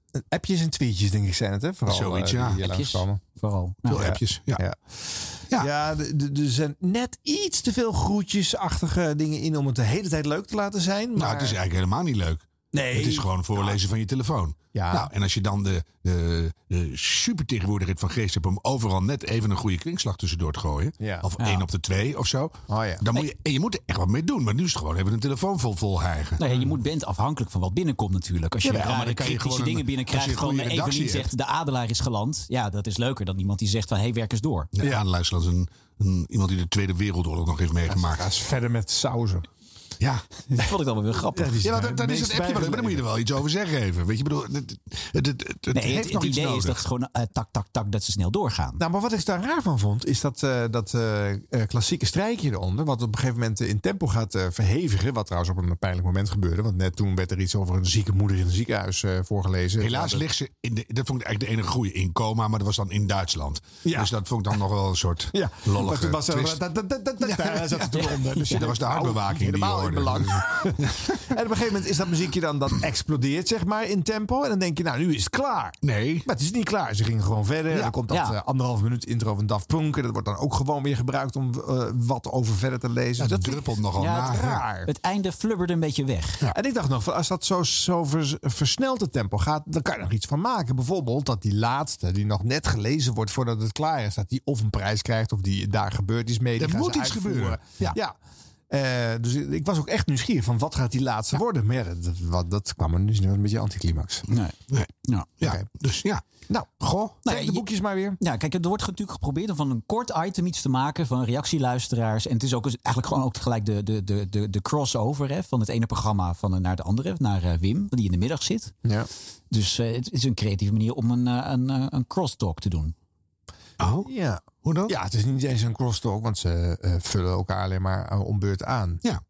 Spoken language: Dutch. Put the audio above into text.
appjes en tweetjes, denk ik, zijn het, hè? Vooral, Zoiets, eh, ja. die hier Appjes, langskomen. Vooral. Veel appjes, ja. Ja, ja. de- de- er zijn net iets te veel groetjesachtige dingen in om het de hele tijd leuk te laten zijn. Maar... Nou, het is eigenlijk helemaal niet leuk. Nee. Het is gewoon voorlezen van je telefoon. Ja. Nou, en als je dan de, de, de supertegenwoordigheid van geest hebt om overal net even een goede kringslag tussendoor te gooien. Ja. Oh, Of Ja. één op de twee of zo. dan moet je, en je moet er echt wat mee doen. Maar nu is het gewoon even een telefoon vol, vol hijgen. Nou ja, je moet bent afhankelijk van wat binnenkomt natuurlijk. Als je Ja, maar allemaal dan rare kan je kritische gewoon een- dingen als je binnenkrijgt een goede van eh, redactie Evelien zegt hebt. de adelaar is geland. Ja, dat is leuker dan iemand die zegt van hé, hey, werk eens door. Ja, aanluisteren als een, een, iemand die de Tweede Wereldoorlog nog heeft meegemaakt. Ga eens verder met sauzen. Ja. Dat vond ik dan wel weer grappig. Ja, want dan, dan is het appje wel leuk, maar dan moet je er wel iets over zeggen even. Weet je, ik bedoel, het, het, het, het- het Nee, heeft het, nog het iets idee is nodig. dat het gewoon eh, tak, tak, tak, dat ze snel doorgaan. Nou, maar wat ik daar raar van vond, is dat, eh, dat eh, eh, klassieke strijkje eronder, wat op een gegeven moment eh, in tempo gaat eh, verhevigen, wat trouwens op een pijnlijk moment gebeurde, want net toen werd er iets over een zieke moeder in een ziekenhuis eh, voorgelezen. Helaas Ja, dat- ligt ze, in de, dat vond ik eigenlijk de enige goede, in coma, maar dat was dan in Duitsland. Dus dat vond ik dan nog wel een soort Ja, lollige maar toen was er- twist. da- da- da- da- da- daar zat het eronder. Dus Ja, je dat was de denkt, hartbewaking die helemaal je hoorde. in belang. en op een gegeven moment is dat muziekje dan, dat explodeert zeg maar in tempo. En dan denk je, nou nu is het klaar. Nee. Maar het is niet klaar. Ze gingen gewoon verder. Ja. Dan komt dat Ja. eh, anderhalf minuut intro van Daft Punk. En dat wordt dan ook gewoon weer gebruikt om eh, wat over verder te lezen. Dus dat druppelt nogal ja, na, het is hè? raar. Het einde flubberde een beetje weg. En ik dacht nog, van, als dat zo, zo vers- versneld het tempo gaat, dan kan je er nog iets van maken. Bijvoorbeeld dat die laatste, die nog net gelezen wordt voordat het klaar is, dat die of een prijs krijgt of die daar gebeurt iets mee. die Er gaan moet ze iets uitvoeren. gebeuren. Ja. Eh, dus ik ik was ook echt nieuwsgierig van wat gaat die laatste worden. Maar ja, dat, dat- wat, dat kwam er dus een beetje anticlimax. Nee. Ja. Dus ja. Nou, goh. trek de boekjes maar weer. Ja, kijk, er wordt natuurlijk geprobeerd om van een kort item iets te maken van reactieluisteraars. En het is ook eens- eigenlijk gewoon ook tegelijk de, de, de, de, de crossover hè, van het ene programma van, naar het andere, naar eh, Wim, die in de middag zit. Ja. Dus eh, het is een creatieve manier om een, eh, een, eh, een crosstalk te doen. Oh? Ja. Hoe dan? Ja, het is niet eens een crosstalk, want ze eh, vullen elkaar alleen maar eh, om beurt aan. Ja.